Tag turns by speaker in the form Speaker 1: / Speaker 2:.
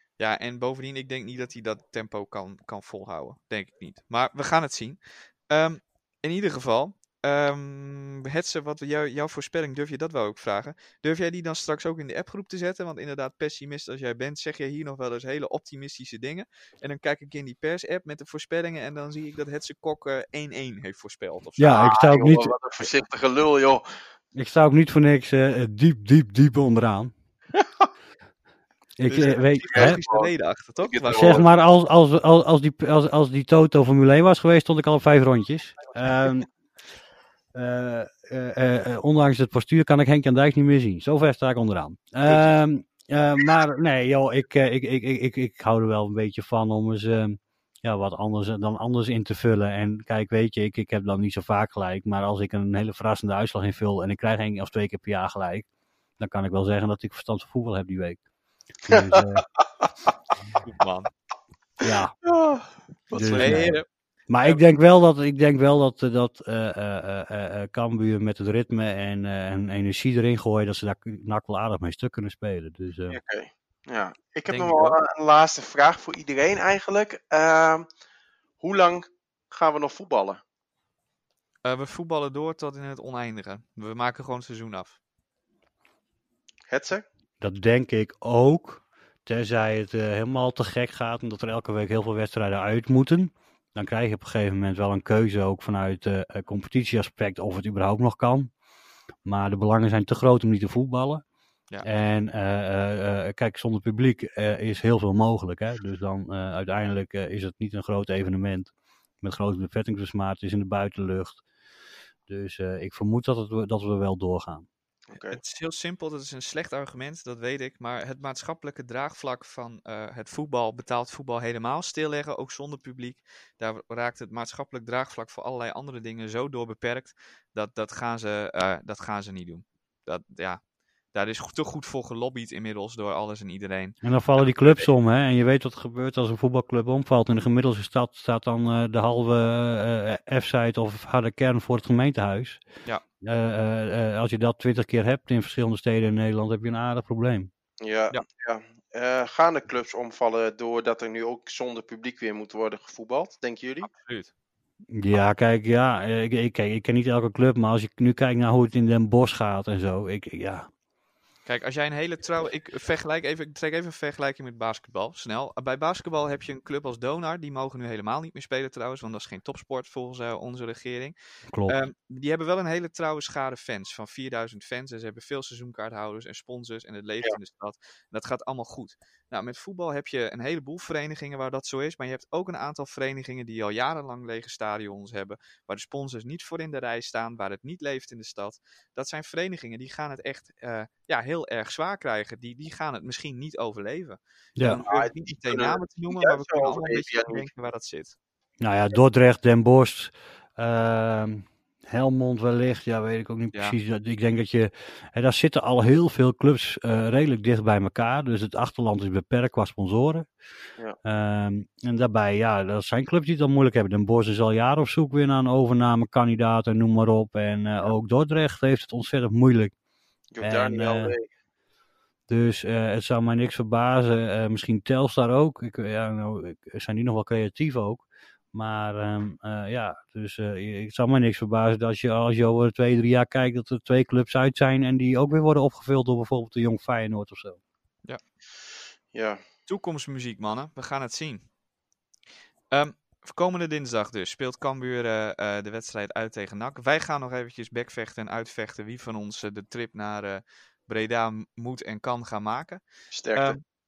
Speaker 1: Ja, en bovendien, ik denk niet dat hij dat tempo kan, kan volhouden. Denk ik niet. Maar we gaan het zien. Ehm, in ieder geval, ehm Hetze, wat jou, jouw voorspelling, durf je dat wel ook vragen? Durf jij die dan straks ook in de appgroep te zetten? Want inderdaad, pessimist als jij bent, zeg jij hier nog wel eens hele optimistische dingen. En dan kijk ik in die pers-app met de voorspellingen en dan zie ik dat Hetze Kok eh, 1-1 heeft voorspeld. Of zo.
Speaker 2: Ja, ik ook
Speaker 3: Jongen,
Speaker 2: niet,
Speaker 3: Wat een voorzichtige lul, joh.
Speaker 2: Ik sta ook niet voor niks eh, diep, diep, diep onderaan. ik
Speaker 1: Dus,
Speaker 2: eh,
Speaker 1: eh,
Speaker 2: weet, hè,
Speaker 1: logische reden achter, toch?
Speaker 2: Zeg maar, als, als, als, als, die, als, als die Toto Formule 1 was geweest, stond ik al op vijf rondjes. Ehm, eh, eh, eh, ondanks het postuur kan ik Henk Jan Dijk niet meer zien. Zover sta ik onderaan. Ehm, eh, maar nee, joh, ik, eh, ik, ik, ik, ik, ik hou er wel een beetje van om eens ehm, ja, wat anders dan anders in te vullen. En kijk, weet je, ik, ik heb dan niet zo vaak gelijk. Maar als ik een hele verrassende uitslag invul en ik krijg één of twee keer per jaar gelijk. Dan kan ik wel zeggen dat ik verstand van voetbal heb die week. Dus, eh,
Speaker 1: Goed, man.
Speaker 2: ja.
Speaker 3: Wat
Speaker 2: Dus,
Speaker 1: heren.
Speaker 2: Maar ik denk wel dat, ik denk wel dat, eh, dat eh eh, eh, eh, Cambuur met het ritme en, eh, en energie erin gooien, dat ze daar NAC wel aardig mee stuk kunnen spelen. Dus, eh,
Speaker 3: Oké. Ja, ik heb
Speaker 1: Denk
Speaker 3: nog wel een laatste vraag voor iedereen eigenlijk. Ehm, hoe lang gaan we nog voetballen?
Speaker 1: Eh, we voetballen door tot in het oneindige. We maken gewoon het seizoen af.
Speaker 3: Hetze?
Speaker 2: dat denk ik ook. Tenzij het eh, helemaal te gek gaat en dat er elke week heel veel wedstrijden uit moeten. Dan krijg je op een gegeven moment wel een keuze ook vanuit eh, competitieaspect of het überhaupt nog kan. Maar de belangen zijn te groot om niet te voetballen.
Speaker 1: Ja.
Speaker 2: En eh, eh, eh, kijk, zonder publiek eh, is heel veel mogelijk. Hè? Dus dan eh, uiteindelijk eh, is het niet een groot evenement. Met grote bevettingsbesmaat, het is in de buitenlucht. Dus eh, ik vermoed dat, het, dat we wel doorgaan.
Speaker 3: Oké.
Speaker 1: Het is heel simpel, dat is een slecht argument, dat weet ik. Maar het maatschappelijke draagvlak van eh, het voetbal, betaald voetbal, helemaal stilleggen, ook zonder publiek. Daar raakt het maatschappelijk draagvlak voor allerlei andere dingen zo door beperkt. Dat, dat, gaan, ze, eh, dat gaan ze niet doen. Dat, ja, daar is te goed voor gelobbyd inmiddels door alles en iedereen.
Speaker 2: En dan vallen die clubs om, hè? En je weet wat er gebeurt als een voetbalclub omvalt. In de gemiddelde stad staat dan eh, de halve eh, F-site of harde kern voor het gemeentehuis.
Speaker 1: Ja.
Speaker 2: Eh, eh, eh, als je dat twintig keer hebt in verschillende steden in Nederland, heb je een aardig probleem.
Speaker 3: Ja,
Speaker 1: Ja.
Speaker 3: ja. Eh, gaan de clubs omvallen doordat er nu ook zonder publiek weer moet worden gevoetbald, denken jullie?
Speaker 1: Absoluut.
Speaker 2: Ja, kijk, ja, ik, ik, kijk, ik ken niet elke club, maar als je nu kijkt naar hoe het in Den Bosch gaat en zo, ik- ja,
Speaker 1: Kijk, als jij een hele trouwe. Ik vergelijk even, ik trek even een vergelijking met basketbal. Snel. Bij basketbal heb je een club als Donar. Die mogen nu helemaal niet meer spelen trouwens. Want dat is geen topsport volgens eh, onze regering.
Speaker 2: klopt.
Speaker 1: Ehm, die hebben wel een hele trouwe schare fans. Van 4000 fans. En ze hebben veel seizoenkaarthouders en sponsors. En het leeft
Speaker 3: Ja.
Speaker 1: in de stad. Dat gaat allemaal goed. Nou, met voetbal heb je een heleboel verenigingen waar dat zo is. Maar je hebt ook een aantal verenigingen die al jarenlang lege stadions hebben. Waar de sponsors niet voor in de rij staan. Waar het niet leeft in de stad. Dat zijn verenigingen die gaan het echt eh, ja, heel erg zwaar krijgen. Die, die gaan het misschien niet overleven.
Speaker 2: ja.
Speaker 1: Dan ik
Speaker 3: Ah,
Speaker 1: niet meteen namen te noemen. Maar we kunnen allemaal een beetje denken waar dat zit.
Speaker 2: Nou ja, Dordrecht, Den Bosch, ehm, Helmond wellicht, ja, weet ik ook niet
Speaker 1: Ja.
Speaker 2: precies. Ik denk dat je, hè, daar zitten al heel veel clubs eh, redelijk dicht bij elkaar. Dus het achterland is beperkt qua sponsoren.
Speaker 3: Ja.
Speaker 2: Ehm, en daarbij, ja, dat zijn clubs die het al moeilijk hebben. Den Bosch is al jaren op zoek weer naar een overnamekandidaat en noem maar op. En eh, ook Dordrecht heeft het ontzettend moeilijk.
Speaker 3: Daar
Speaker 2: En,
Speaker 3: niet
Speaker 2: eh. Dus het zou mij niks verbazen. Misschien Telstar ook. Ik, ja, nou, ik- zijn die nog wel creatief ook. Maar ehm, eh, ja, dus eh, het zou mij niks verbazen dat je als je over twee, drie jaar kijkt dat er twee clubs uit zijn en die ook weer worden opgevuld door bijvoorbeeld de Jong Feyenoord of zo.
Speaker 3: Ja,
Speaker 1: Toekomstmuziek, mannen. We gaan het zien. Ehm, komende dinsdag dus speelt Cambuur eh, de wedstrijd uit tegen NAC. Wij gaan nog eventjes backvechten en uitvechten wie van ons de trip naar eh, Breda moet en kan gaan maken.
Speaker 3: sterkte.
Speaker 1: Ehm,